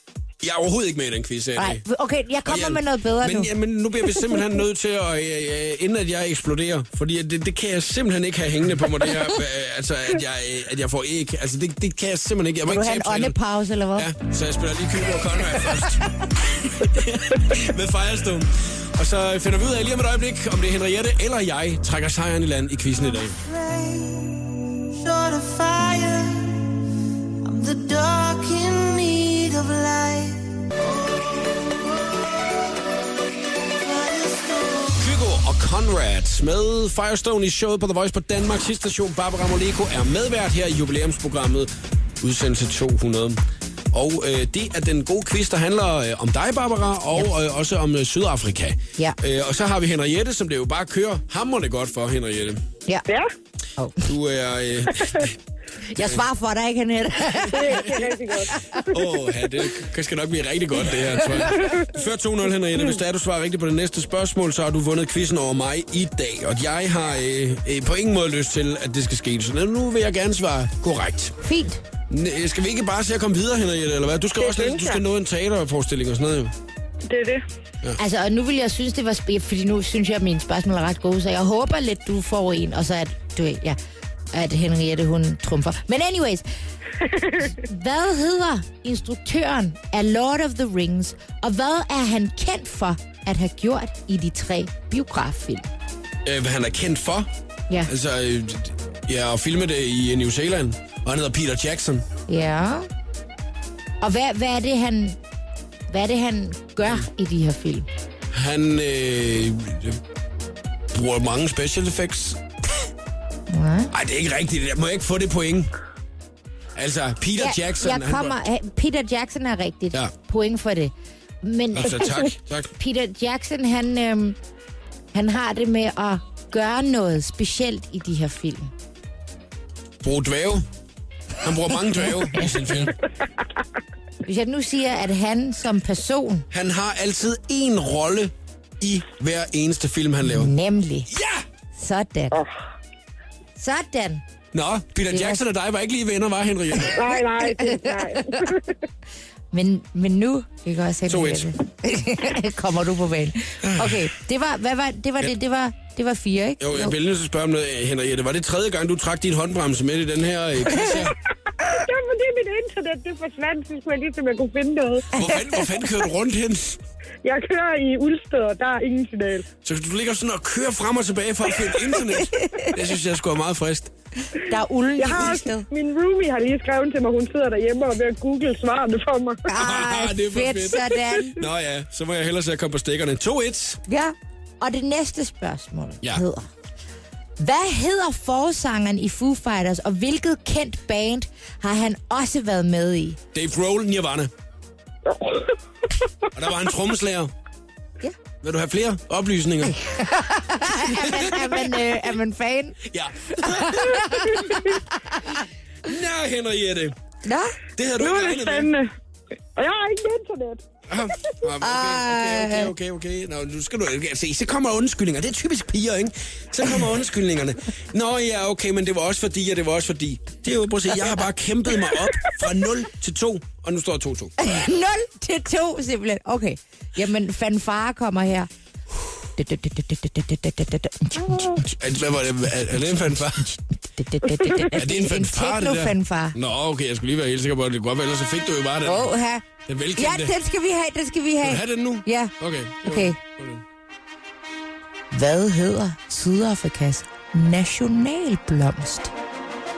jeg er overhovedet ikke med i den quiz her i Nej, dag. okay, jeg Og kommer jeg- med noget bedre Øh, men, nu. Ja, men nu bliver vi simpelthen nødt til, at, øh, øh, inden at jeg eksploderer, fordi at det, det kan jeg simpelthen ikke have hængende på mig, det her, øh, altså, at jeg, øh, at jeg får æg. Altså, det, det kan jeg simpelthen ikke. Jeg må Vil du ikke have en tabe til alle. åndepause, eller hvad? Ja, så jeg spiller lige Kygo og Conrad først. med Firestone. Og så finder vi ud af lige om et øjeblik, om det er Henriette eller jeg trækker sejren i land i quizzen i dag. short of fire. I'm the dark in need of light. Kygo og Conrad med Firestone i showet på The Voice på Danmarks station. Barbara Moleko er medvært her i jubilæumsprogrammet udsendelse 200. Og øh, det er den gode quiz, der handler øh, om dig, Barbara, og øh, også om øh, Sydafrika. Ja. Øh, og så har vi Henriette, som det jo bare kører hammerne godt for, Henriette. Ja. Ja, Du er... Øh, Jeg svarer for dig, ikke, Annette? det er rigtig godt. Åh, oh, ja, det skal nok blive rigtig godt, det her, tror jeg. Før 2-0, Henriette, hvis det er, du svarer rigtigt på det næste spørgsmål, så har du vundet quizzen over mig i dag. Og jeg har øh, øh, på ingen måde lyst til, at det skal ske. Så nu vil jeg gerne svare korrekt. Fint. N- skal vi ikke bare se at komme videre, Henriette, eller hvad? Du skal Det også synes du skal jeg. nå en teaterforestilling og sådan noget. jo. Det er det. Altså, og nu vil jeg synes, det var spændt, fordi nu synes jeg, at mine spørgsmål er ret gode, så jeg håber lidt, du får en, og så at du ved, ja, at Henriette, hun trumfer. Men anyways, hvad hedder instruktøren af Lord of the Rings, og hvad er han kendt for at have gjort i de tre biograffilm? Øh, hvad han er kendt for. Ja. Altså, øh, ja, og filme det i øh, New Zealand. Og han hedder Peter Jackson. Ja. Og hvad, hvad er det, han... Hvad er det, han gør i de her film? Han øh, øh, bruger mange special effects. Ja. Ej, det er ikke rigtigt. Jeg må ikke få det point. Altså, Peter Jackson... Jeg kommer, Han, han, Peter Jackson er rigtigt. Ja. Ja. Point for det. Men altså, tak, tak. Peter Jackson, han, øhm, han har det med at gøre noget specielt i de her film. Brug dvæve. Han bruger mange dvæve i sin film. Hvis jeg nu siger, at han som person, Han har altid én rolle i hver eneste film, han laver. nemlig Ja! sådan. Åh. Sådan. Nå, Peter Ja. Jackson og dig var ikke lige venner, var Henriette? Nej, nej, det, nej. Men, men nu, ikke også helt 2-1. det. kommer du på banen. Okay, det var, hvad var, det var det, det var, det var fire, ikke? Jo, jeg bliver nødt til at spørge om noget, øh, Henriette. Var det tredje gang, du trak din håndbremse med i den her øh, quiz her? Det var fordi mit internet det forsvandt, så skulle jeg lige til, at jeg kunne finde noget. Hvor fanden, hvor fanden kører du rundt hen? Jeg kører i Ulsted, og der er ingen signal. Så du ligger sådan og kører frem og tilbage for at finde internet. Det synes jeg skulle meget frist. Der er ulden i Jeg har også, Ah, Ulsted. min roomie har lige skrevet til mig, hun sidder derhjemme og er ved at google svarene for mig. Ah, Det er for fedt. fedt, sådan. Nå ja, så må jeg hellere se at komme på stikkerne. 2-1. Ja. Og det næste spørgsmål Ja. ja. hedder... Hvad hedder forsangeren i Foo Fighters, og hvilket kendt band har han også været med i? Dave Grohl, Nirvana. Og der var en trommeslager. Ja. Vil du have flere oplysninger? Er man, øh, er man fan? Ja. Nå, Henriette. Nå? Det havde du Nu ikke er regnet med. det spændende. Og jeg har ikke internet. Ah, Okay, okay, okay, okay. okay. Nå, nu skal du okay, se. Så kommer undskyldninger. Det er typisk piger, ikke? Så kommer undskyldningerne. Nå ja, okay, men det var også fordi, og det var også fordi. Det er jo, prøv at se, jeg har bare kæmpet mig op fra 0 til 2, og nu står jeg 2-2. 0 til 2 simpelthen. Okay. Jamen, fanfare kommer her. At- Hvad var det? Er, er det en fanfare? Er det en fanfare, det der? teknofanfare. Nå, okay, jeg skulle lige være helt sikker på, at det kunne godt være, ellers så fik du jo bare den. Åh, her. Den Ja, velkendte. den skal vi have, den skal vi Vil have. du have den nu? Ja. Okay. Okay. Hvad hedder Sydafrikas nationalblomst?